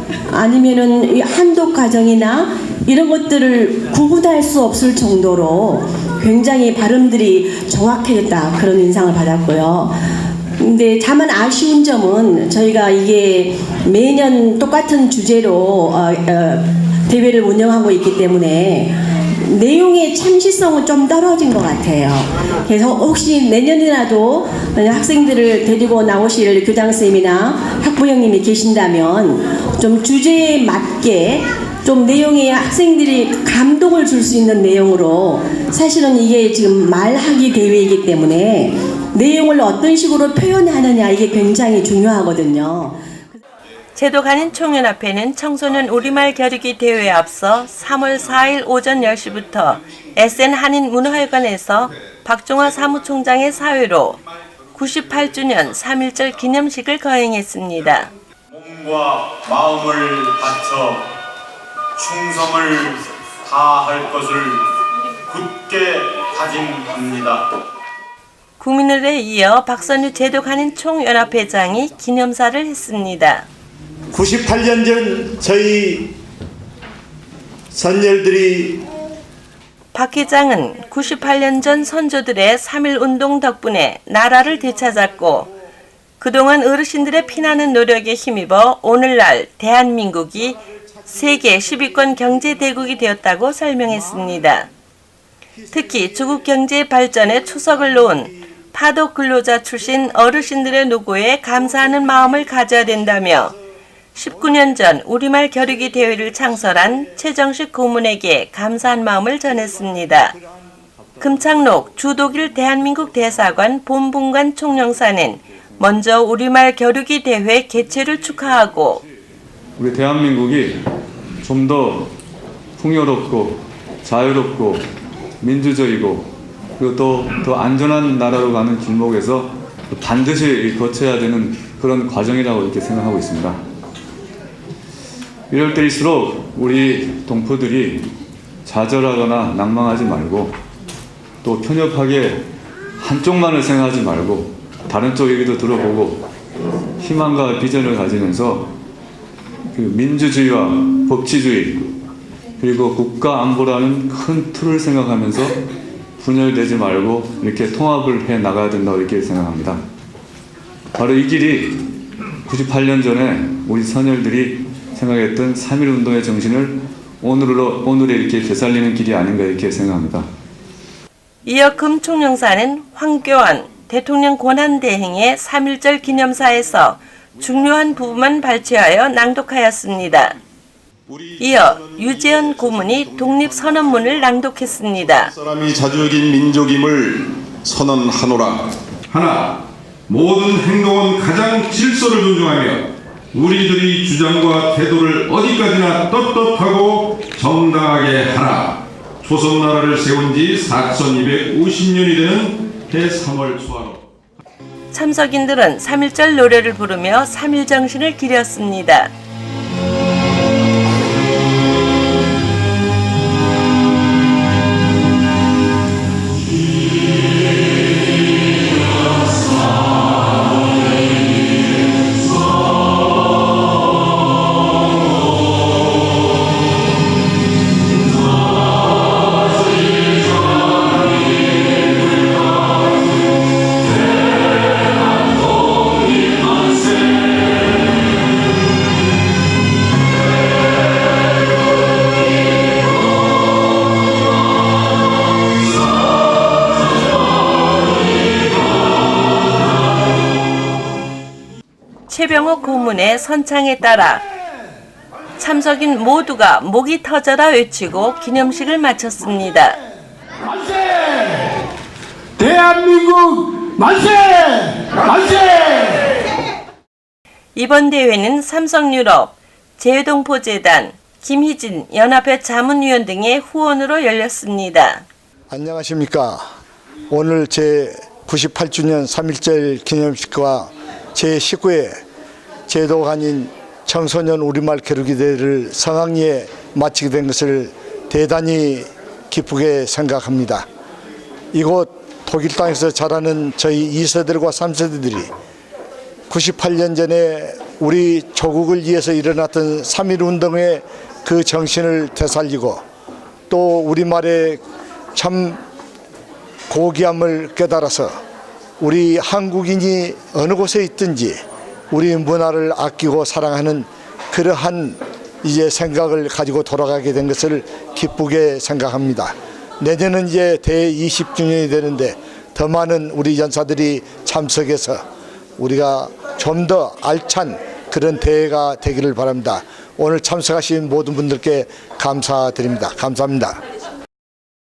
아니면은 이 한독 가정이나 이런 것들을 구분할 수 없을 정도로 굉장히 발음들이 정확해졌다 그런 인상을 받았고요. 근데 다만 아쉬운 점은 저희가 이게 매년 똑같은 주제로 어, 어, 대회를 운영하고 있기 때문에 내용의 참신성은 좀 떨어진 것 같아요. 그래서 혹시 내년이라도 학생들을 데리고 나오실 교장선생님이나 학부형님이 계신다면 좀 주제에 맞게 좀 내용에 학생들이 감동을 줄 수 있는 내용으로 사실은 이게 지금 말하기 대회이기 때문에 내용을 어떤 식으로 표현하느냐 이게 굉장히 중요하거든요. 제도간인 총연합회는 청소년 우리말 겨루기 대회에 앞서 3월 4일 오전 10시부터 SN 한인문화회관에서 박종화 사무총장의 사회로 98주년 3.1절 기념식을 거행했습니다. 몸과 마음을 바쳐 충성을 다할 것을 굳게 다짐합니다. 국민을에 이어 박선유 제도간인 총연합회장이 기념사를 했습니다. 98년 전 저희 선열들이 박 회장은 98년 전 선조들의 3.1 운동 덕분에 나라를 되찾았고 그동안 어르신들의 피나는 노력에 힘입어 오늘날 대한민국이 세계 10위권 경제대국이 되었다고 설명했습니다. 특히 조국 경제 발전에 초석을 놓은 파독 근로자 출신 어르신들의 노고에 감사하는 마음을 가져야 된다며 19년 전 우리말 겨루기 대회를 창설한 최정식 고문에게 감사한 마음을 전했습니다. 금창록 주독일 대한민국 대사관 본분관 총영사는 먼저 우리말 겨루기 대회 개최를 축하하고 우리 대한민국이 좀 더 풍요롭고 자유롭고 민주적이고 그리고 또 더 안전한 나라로 가는 길목에서 반드시 거쳐야 되는 그런 과정이라고 이렇게 생각하고 있습니다. 이럴 때일수록 우리 동포들이 좌절하거나 낭망하지 말고 또 편협하게 한쪽만을 생각하지 말고 다른 쪽 얘기도 들어보고 희망과 비전을 가지면서 그 민주주의와 법치주의 그리고 국가 안보라는 큰 틀을 생각하면서 분열되지 말고 이렇게 통합을 해 나가야 된다고 이렇게 생각합니다. 바로 이 길이 98년 전에 우리 선열들이 생각했던 3.1 운동의 정신을 오늘로 오늘에 이렇게 되살리는 길이 아닌가 이렇게 생각합니다. 이어 금총영사는 황교안 대통령 권한대행의 3.1절 기념사에서 중요한 부분만 발췌하여 낭독하였습니다. 이어 유재현 고문이 독립선언문을 낭독했습니다. 사람이 자주적인 민족임을 선언하노라. 하나, 모든 행동은 가장 질서를 존중하며 우리들이 주장과 태도를 어디까지나 떳떳하고 정당하게 하라. 조선 나라를 세운 지 4250년이 되는 해 3월 초하루. 참석인들은 3.1절 노래를 부르며 3.1 정신을 기렸습니다. 최병호 고문의 선창에 따라 참석인 모두가 목이 터져라 외치고 기념식을 마쳤습니다. 대한민국 만세! 만세! 이번 대회는 삼성유럽, 제동포재단, 김희진 연합회 자문위원 등의 후원으로 열렸습니다. 안녕하십니까. 오늘 제 98주년 3.1절 기념식과 제 19회 제도관인 청소년 우리말 겨루기 대회를 성황리에 마치게 된 것을 대단히 기쁘게 생각합니다. 이곳 독일 땅에서 자라는 저희 2세들과 3세대들이 98년 전에 우리 조국을 위해서 일어났던 3.1 운동의 그 정신을 되살리고 또 우리말의 참 고귀함을 깨달아서 우리 한국인이 어느 곳에 있든지 우리 문화를 아끼고 사랑하는 그러한 이제 생각을 가지고 돌아가게 된 것을 기쁘게 생각합니다. 내년은 이제 대 20주년이 되는데 더 많은 우리 연사들이 참석해서 우리가 좀 더 알찬 그런 대회가 되기를 바랍니다. 오늘 참석하신 모든 분들께 감사드립니다. 감사합니다.